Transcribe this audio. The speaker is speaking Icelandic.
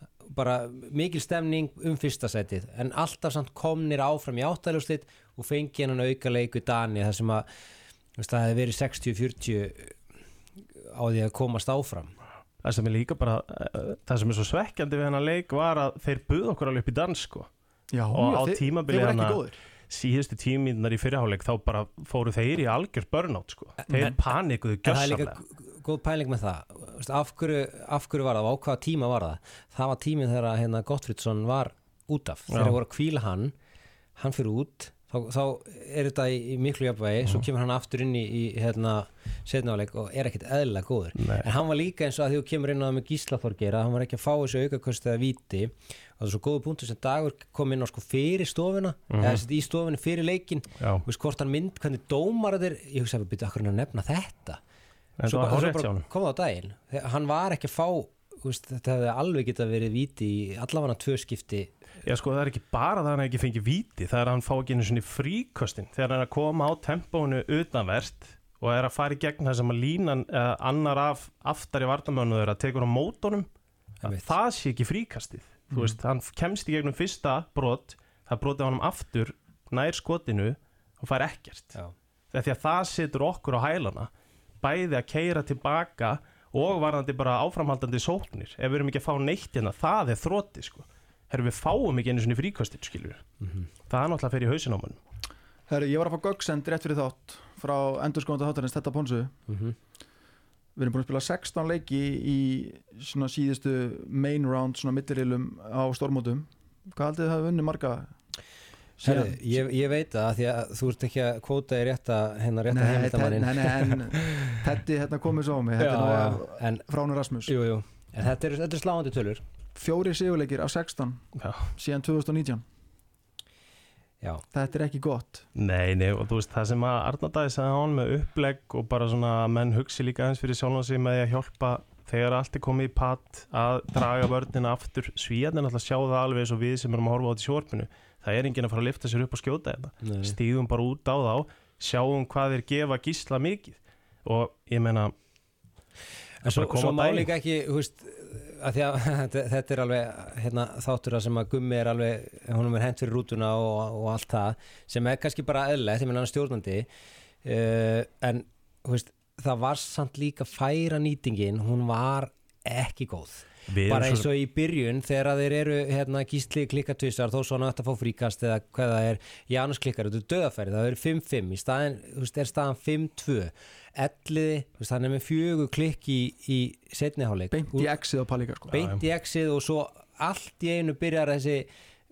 bara mikil stemning um fyrsta setið en alltaf samt komnir áfram í áttaljóðslit og fengi hennan auka leiku í Dani þar sem að það hefði verið 60-40 á því að komast áfram. Það sem er líka bara uh, það sem er svo svekkjandi við hennar leik var að þeir buð okkur alveg upp í dans sko. Já, Og á þeir- tímabili þeir voru hana- ekki góðir. síðustu tímínunar í fyrirháleik þá bara fóru þeir í algjör burnout sko. þeir panikuðu En það er líka gjössamlega góð pæling með það. Af hverju, af hverju var það? Og á hvaða tíma var það? Það var tíminn þegar hérna, Gottfridsson var út af. Þegar það voru að kvíla hann. Hann fyrir út þá, þá er þetta í, í miklu jafnvægi svo kemur hann aftur inn í, í hérna, setnáleik og er ekkert eðlilega góður. Nei. en hann var líka eins og að því þú kemur inn á það með gíslaþorgera hann var ekki að fá þessu aukakosti eða víti. Og það er svo góðu punktur sem dagur kom inn á sko fyrir stofuna eða sett í stofunni fyrir leikin. Þú veist hvort hann mynd, hvernig dómar þetta er ég hugsa að við byrja að nefna þetta? En svo bara, bara honum. kom það á daginn. Hann var ekki að fá veist, þetta hefði alveg geta verið víti í allavega tvö skipti Já sko það er ekki bara það að hann ekki fengið víti það er að hann fá ekki einu svona fríkostin þegar hann er að koma á tempónu utanverst og er að fara í gegn það sem að línan uh, annar af aftari vartamönu þeirra tekur á Einmitt. það sé ekki fríkastið. Þú veist, hann kemst í gegnum fyrsta brot það brotið honum aftur nær skotinu og fær ekkert. Þegar því að það setur okkur á hælana bæði að keira tilbaka og varðandi bara áframhaldandi sóknir. Ef við erum ekki að fá neitt hérna það er þrótti sko Herru, við fáum ekki einu svona fríkostin, skilur Það er náttúrulega fyrir hausin á mann Herri, ég var að fá göggsend rétt fyrir þátt frá endurskóðanda þáttarins þetta Ponsu. Mhm. við erum búin að spila 16 leiki í svona síðustu main round svona millirilum á stormótum hvað haldið þið hafi vunni marga Herri, ég, ég veit það því að þú ert ekki að kvóta í rétta hérna rétta heimildamannin nei, nei, en Teddy hérna komið svo á mig. Þetta er fránur Rasmus. Jú, jú. en þetta er, þetta er sláandi tölur fjóri sigurleikir af 16 Já. síðan 2019 Já, þetta er ekki gott. Nei, nei, og þú veist, það sem að Arnardæði sagði á hann með upplegg og bara svona að menn hugsi líka eins fyrir sjálfan sig með því að hjálpa þegar allt er komið í patt að draga vörnina aftur. Svíðan alltaf sjá það alveg eins og við sem erum að horfa á þetta í sjórpinu það er enginn að fara að lifta sér upp og skjóta þetta. Nei. stígum bara út á þá sjáum hvað þeir gefa gísla mikið. Og ég meina en svo, má líka ekki þú veist, að því að þetta- þetta er alveg hérna, þáttur að sem að gummi er alveg honum er hent fyrir rútuna og, og allt það sem er kannski bara eðlilegt, ég meina hann er stjórnandi uh, en veist, það var samt líka færa nýtingin hún var ekki góð. Bara eins og í byrjun þegar þeir eru hérna, gísli klikkatvísar þó svo hann ætti að fá fríkast eða hvað það er Janus klikkar, þetta er döðafæri, það er 5-5 í staðin, þú veist, er staðan 5-2 elliði, þú veist, hann er með fjögur klikk í, í setniháleik beint í exið á Palíka sko. beint í exið og svo allt í einu byrjar þessi